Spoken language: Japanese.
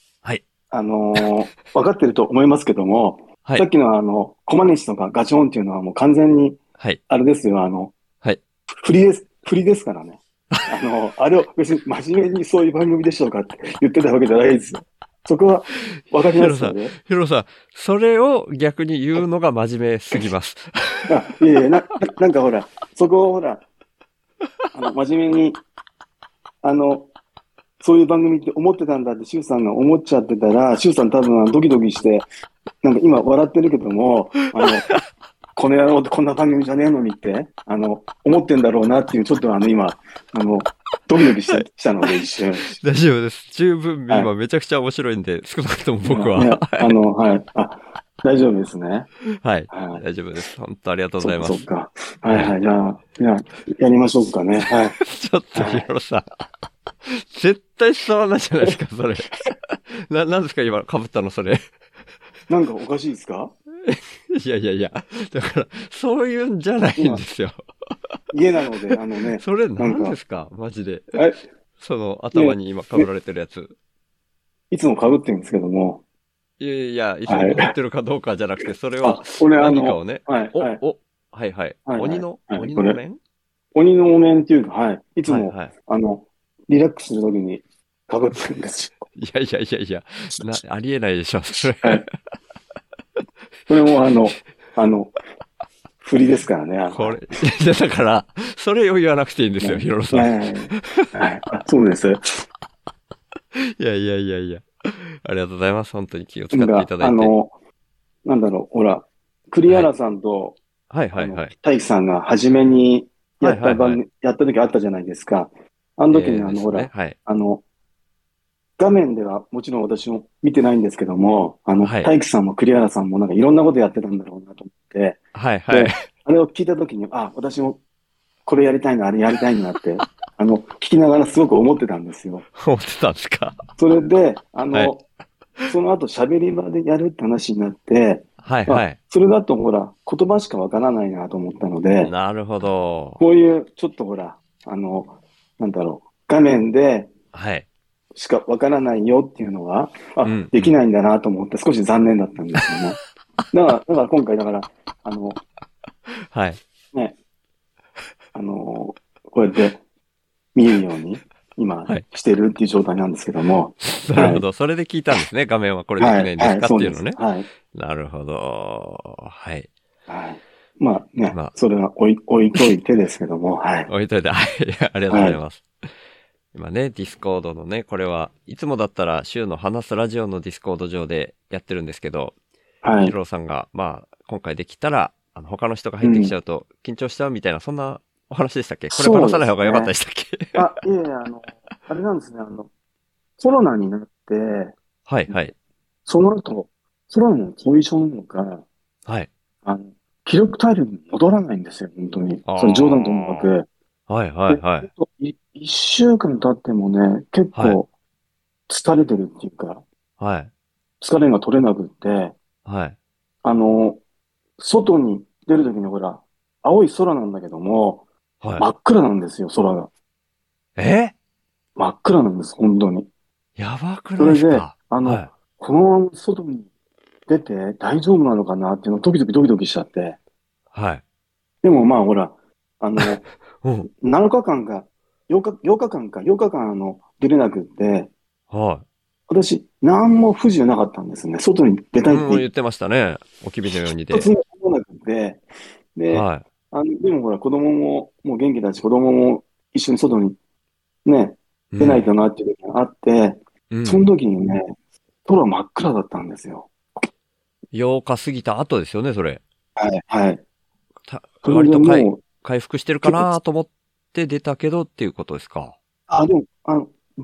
はいあのー、分かってると思いますけども、はいさっきのあの、コマネチとかガチョンっていうのはもう完全に、はい。あれですよ、あの、はい振りです、振りですからね。あの、あれを別に真面目にそういう番組でしょうかって言ってたわけじゃないですよ。そこは分かりますよね。ヒロさん、それを逆に言うのが真面目すぎます。あいえいえ、な、 なんかほら、そこをほら、あの、真面目に、あの、そういう番組って思ってたんだって、シュウさんが思っちゃってたら、シュウさん多分ドキドキして、なんか今笑ってるけども、あの、この野郎ってこんな番組じゃねえのにって、あの、思ってんだろうなっていう、ちょっとあの今、あの、ドキドキしたしたので一瞬。大丈夫です。十分、はい今めちゃくちゃ面白いんで、少なくとも僕ねは。あの、はい。あ、大丈夫ですね。はい。はい。大丈夫です。本当ありがとうごそざっいかそまっす。か。はいはい。じゃあ、じゃあやりましょうかね。はい。ちょっとヒロさん。絶対伝わらないじゃないですか、 それ。な、なんですか今、被ったの、それ。なんかおかしいですか いやいやいや。だから、そういうんじゃないんですよ。家なので、あの ね、それ何ですかマジで。えその頭に今被られてるやつ。いつも被ってるんですけども、いやいやいや、一緒に被ってるかどうかじゃなくて、それあは、俺あ何かをの、ね。はい、お、はい、お、はいはい。はいはい鬼の、はい鬼このれ面鬼のお面っていうか、はい、いつも、はいはい。あの、リラックスするときに被ってるんですよ。いやいやいやいや、な、ありえないでしょ、それ。はいこれもあ の、あの、振りですからね。あのこれ。いやだから、それを言わなくていいんですよ、ヒロロさはん。い、はいはいあそうです。いやいやいやいや。ありがとうございます。本当に気を使っなてんいただいか、て。あの、なんだろう、ほら、栗原さんと、はいはあいのはい。大樹さんが初めにやっはたいはいはい番、やった時あったじゃないですか。あの時にあえーでの、すほねら、はい。あの、画面ではもちろん私も見てないんですけども、あの、はい大樹さんも栗原さんもなんかいろんなことやってたんだろうなと思って、はいはいで。あれを聞いた時に、あ、私もこれやりたいな、あれやりたいなって、 あの、聞きながらすごく思ってたんですよ。 思ってたんですか。それで、あの、はいその後喋り場でやるって話になって、はいはい。それだとほら、言葉しかわからないなと思ったので、なるほど。こういう、ちょっとほら、あの、なんだろう、画面ではい。しかわからないよっていうのは、あ、うんできないんだなと思って、少し残念だったんですよ ね。だから、だから今回、だから、あの、はい。ね、あの、こうやって見えるように、今はい、してるっていう状態なんですけども。なるほど。それで聞いたんですね。画面はこれできはないんですかっていうのね。はい、はいなるほど。はい。そうですはい。はいまあね、まあそれは置い 置いといてですけども、はい。置いといて、はい。ありがとうございます。今ね、ディスコードのね、これはいつもだったら週の話すラジオのディスコード上でやってるんですけど、はい。ヒロさんが、まあ、今回できたら、あの、他の人が入ってきちゃうと緊張しちゃうみたいな、そんなお話でしたっけこれそうですね話さない方が良かったでしたっけ、あ、いえいえ、あの、あれなんですね、あの、コロナになって、はい、はい。その後、ソロの後遺症なのか、はい。あの、気力体力に戻らないんですよ、本当にあー。それ冗談ともなく。はい、はい、はい。い一週間経ってもね、結はい構、疲れてるっていうか、はい。疲れが取れなくって、はい。あの、外に出るときにほら、青い空なんだけども、真はっ暗なんですよ、空が。い。え真っ暗なんです、本当に。やばくないですかあの、はこのまま外に出て大丈夫なのかなっていうのをドキドキドキドキしちゃって。い。はい。でもまあほら、あの、うん。 7日間か、8日、8日間か、8日間あの、出れなくって、はい。私、何も不自由なかったんですね。外に出たいっうん、言てってましたね。おきびのようにで一。つも思わなくて、で、はあのでもほら、子供ももう元気だし、子供も一緒に外にね、い。出ないとなっていう時があって、うん。うんその時にね、空真っ暗だったんですよ。 8日過ぎた後ですよね、それ。はい、はい。たそれ割でと回もう、回復してるかなと思って出たけどっていうことですか。あ、でも、あの、